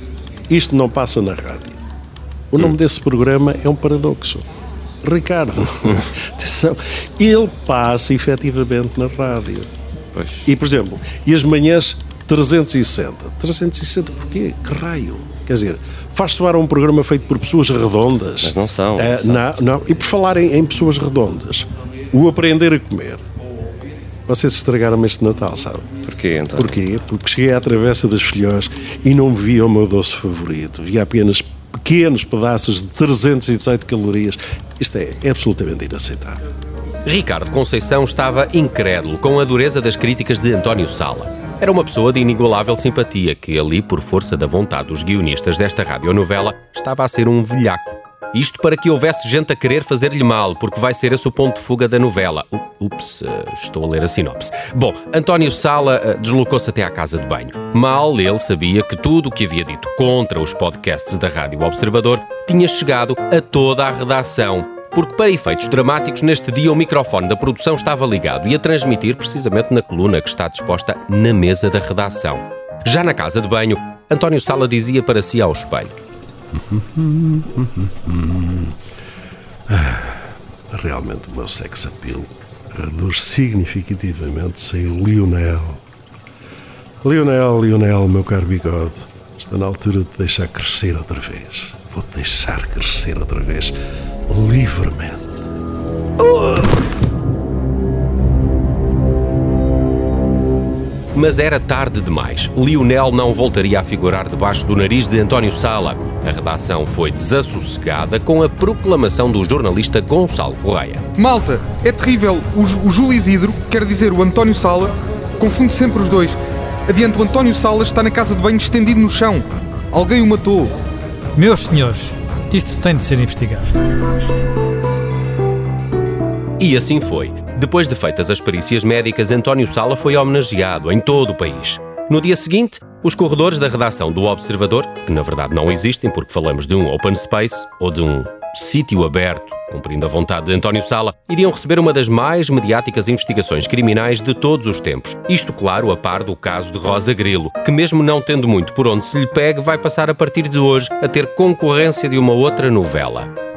isto não passa na rádio. O nome desse programa é um paradoxo. Ricardo, atenção, ele passa efetivamente na rádio. Pois. E, por exemplo, e as manhãs 360. 360 porquê? Que raio? Quer dizer, faz soar um programa feito por pessoas redondas. Mas não são, Ah, não são. não, não. E por falar em, em pessoas redondas, o aprender a comer. Vocês estragaram-me este Natal, sabe? Porquê, António? Porquê? Porque cheguei à Travessa das Filhós e não via o meu doce favorito. Via apenas pequenos pedaços de 318 calorias. Isto é, é absolutamente inaceitável. Ricardo Conceição estava incrédulo com a dureza das críticas de António Sala. Era uma pessoa de inigualável simpatia que ali, por força da vontade dos guionistas desta radionovela, estava a ser um velhaco. Isto para que houvesse gente a querer fazer-lhe mal, porque vai ser esse o ponto de fuga da novela. U- Ups, eh, estou a ler a sinopse. Bom, António Sala eh, deslocou-se até à casa de banho. Mal ele sabia que tudo o que havia dito contra os podcasts da Rádio Observador tinha chegado a toda a redação. Porque, para efeitos dramáticos, neste dia o microfone da produção estava ligado e a transmitir precisamente na coluna que está disposta na mesa da redação. Já na casa de banho, António Sala dizia para si ao espelho: Realmente o meu sex appeal reduz significativamente sem o Lionel. Lionel, Lionel, meu caro bigode, está na altura de deixar crescer outra vez. Vou-te deixar crescer outra vez, livremente. Mas era tarde demais. Lionel não voltaria a figurar debaixo do nariz de António Sala. A redação foi desassossegada com a proclamação do jornalista Gonçalo Correia. Malta, é terrível. O, o Júlio Isidro, quer dizer o António Sala, confunde sempre os dois. Adiante, o António Sala está na casa de banho estendido no chão. Alguém o matou. Meus senhores, isto tem de ser investigado. E assim foi. Depois de feitas as perícias médicas, António Sala foi homenageado em todo o país. No dia seguinte, os corredores da redação do Observador, que na verdade não existem porque falamos de um open space ou de um sítio aberto, cumprindo a vontade de António Sala, iriam receber uma das mais mediáticas investigações criminais de todos os tempos. Isto, claro, a par do caso de Rosa Grilo, que mesmo não tendo muito por onde se lhe pegue, vai passar a partir de hoje a ter concorrência de uma outra novela.